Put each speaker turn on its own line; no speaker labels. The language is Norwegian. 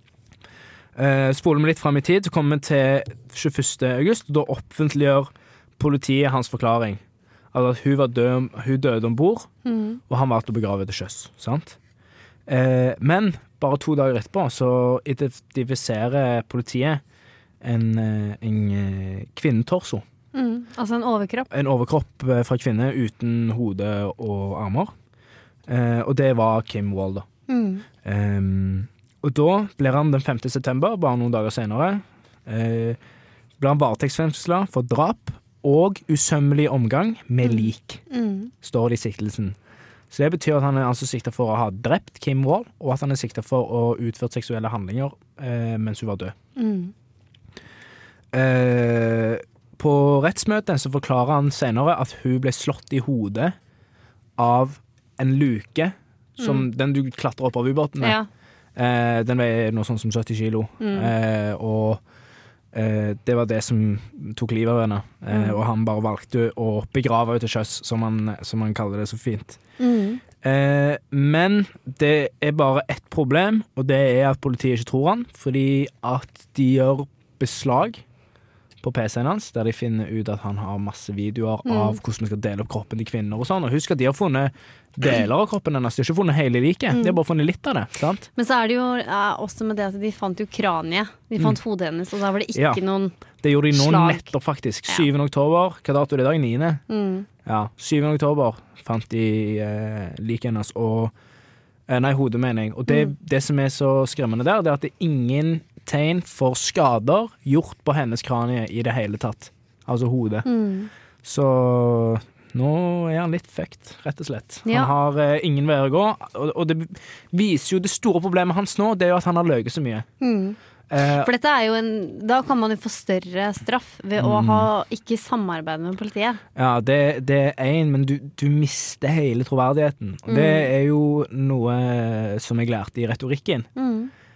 Eh, spoler vi litt fram i tid, så kommer vi til 21. august. Da offentliggjør politiet hans forklaring. Altså at hun, var død, hun døde om bord,
Mm.
og han valgte å begrave til sjøs. Sant? Eh, men bare to dager etterpå så identifiserer politiet en, eh, en eh, kvinnetorso.
Mm. Altså en overkropp.
En overkropp eh, fra kvinne uten hode og armer. Eh, og det var Kim Wall, da.
Mm.
Eh, og da blir han den 5. september, bare noen dager senere, eh, blir han varetektsfengsla for drap og usømmelig omgang med lik,
Mm.
står det i siktelsen. Så det betyr at han er altså sikta for å ha drept Kim Wall, og at han er sikta for å utføre seksuelle handlinger eh, mens hun var død.
Mm.
Eh, på rettsmøtet så forklarer han senere at hun ble slått i hodet av en luke, som den du klatrer opp av ubåten med.
Ja.
Eh, den veier noe sånn som 70 kilo.
Mm.
Eh, og det var det som tok livet av henne. Eh,
Mm.
Og han bare valgte å begrave henne til sjøs, som han, som han kaller det så fint.
Mm.
Eh, men det er bare ett problem, og det er at politiet ikke tror han, fordi at de gjør beslag på PC-en hans, der de finner ut at han har masse videoer
Mm.
av hvordan vi skal dele opp kroppen til kvinner og sånn. Og husk at de har funnet deler av kroppen hennes, de har ikke funnet hele liket.
Mm.
De har bare funnet litt av det. sant?
Men så er det jo ja, også med det at de fant jo kraniet. De fant hodet hennes, og der var det ikke
Mm. Ja.
noen
Det gjorde de nå
Slag.
nettopp, faktisk.
Ja.
7. oktober. Hva dato er det i dag? 9.
mm.
Ja, 7. oktober fant de eh, liket hennes og eh, Nei, hodet, mener jeg. Og det,
Mm.
det som er så skremmende der, det er at det er ingen tegn for skader gjort på hennes kranie i det hele tatt. Altså hodet.
Mm.
Så nå er han litt fucked, rett og slett.
Ja.
Han har eh, ingen vei å gå. Og, og det viser jo det store problemet hans nå, det er jo at han har løyet så mye.
Mm.
Eh,
For dette er jo en Da kan man jo få større straff ved
Mm.
å ha ikke samarbeide med politiet.
Ja, det, det er én, men du, du mister hele troverdigheten. Og det
Mm.
er jo noe som jeg lærte i retorikken.
Mm.